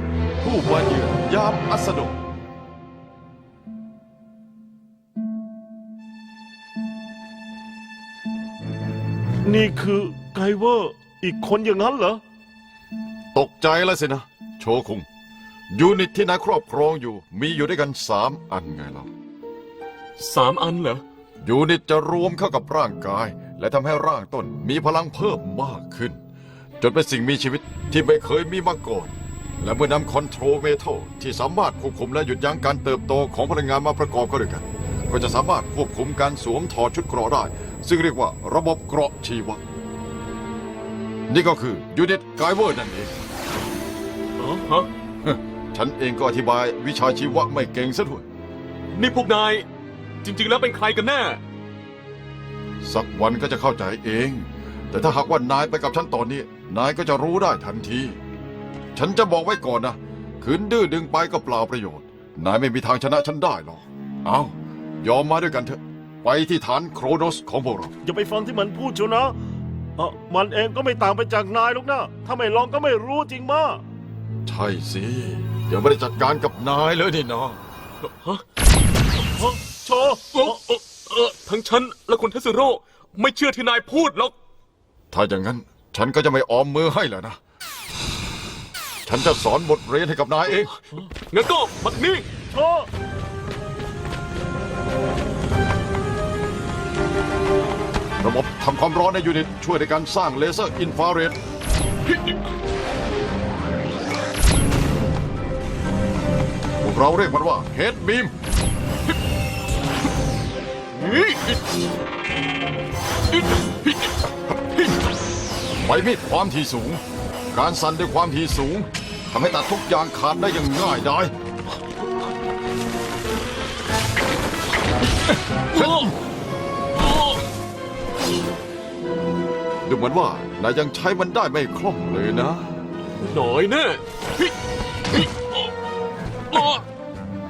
ผู้มาเยือนยามอัสดงนี่คือไกเวอร์อีกคนอย่างนั้นเหรอ ตกใจแล้วสินะ โชคุง ยูนิตที่นายครอบครองอยู่มีอยู่ด้วยกันสามอันไงล่ะสามอันเหรอ ยูนิตจะรวมเข้ากับร่างกาย และทำให้ร่างต้นมีพลังเพิ่มมากขึ้น จนเป็นสิ่งมีชีวิตที่ไม่เคยมีมาก่อน และเมื่อนำคอนโทรลเมทัลที่สามารถควบคุมและหยุดยั้งการเติบโตของพลังงานมาประกอบเข้าด้วยกัน ก็จะสามารถควบคุมการสวมถอดชุดเกราะได้ ซึ่งเรียกว่าระบบเกราะชีวะ นี่ก็คือยูนิตไกเวอร์นั่นเองอ๋อฮะฉันเองก็อธิบายวิชาชีวะไม่เก่งซะด้วย นี่พวกนาย จริง ๆ แล้วเป็นใครกันแน่สักวันก็จะเข้าใจเอง แต่ถ้าหากว่านายไปกับฉันตอนนี้ นายก็จะรู้ได้ทันที ฉันจะบอกไว้ก่อนนะขืนดื้อดึงไปก็เปล่าประโยชน์ นายไม่มีทางชนะฉันได้หรอก เอายอมมาด้วยกันเถอะ ไปที่ฐานโครโนสของพวกเรา อย่าไปฟังที่มันพูดเชียวนะเออมันเองก็ไม่ต่างไปจากนายหรอกนะ ถ้าไม่ลองก็ไม่รู้จริงมาใช่สิยังไม่ได้จัดการกับนายเลยนี่น้องฮะเฮ้ยโชว์เออเออเออทั้งฉันและคุณเทสโร่ไม่เชื่อที่นายพูดหรอก ถ้าอย่างนั้น ฉันก็จะไม่ออมมือให้แล้วนะ ฉันจะสอนบทเรียนให้กับนายเอง งั้นก็บัดนี้โชว์ระบบทำความร้อนในยูนิต ช่วยในการสร้างเลเซอร์อินฟราเรดพวกเราเรียกมันว่าเฮดบีมไฟมีดความถี่สูง การสั่นด้วยความถี่สูงทำให้ตัดทุกอย่างขาดได้อย่างง่ายดายดูเหมือนว่านายยังใช้มันได้ไม่คล่องเลยนะ หน่อยแน่เฮ้ยเฮ้ยอ๋อ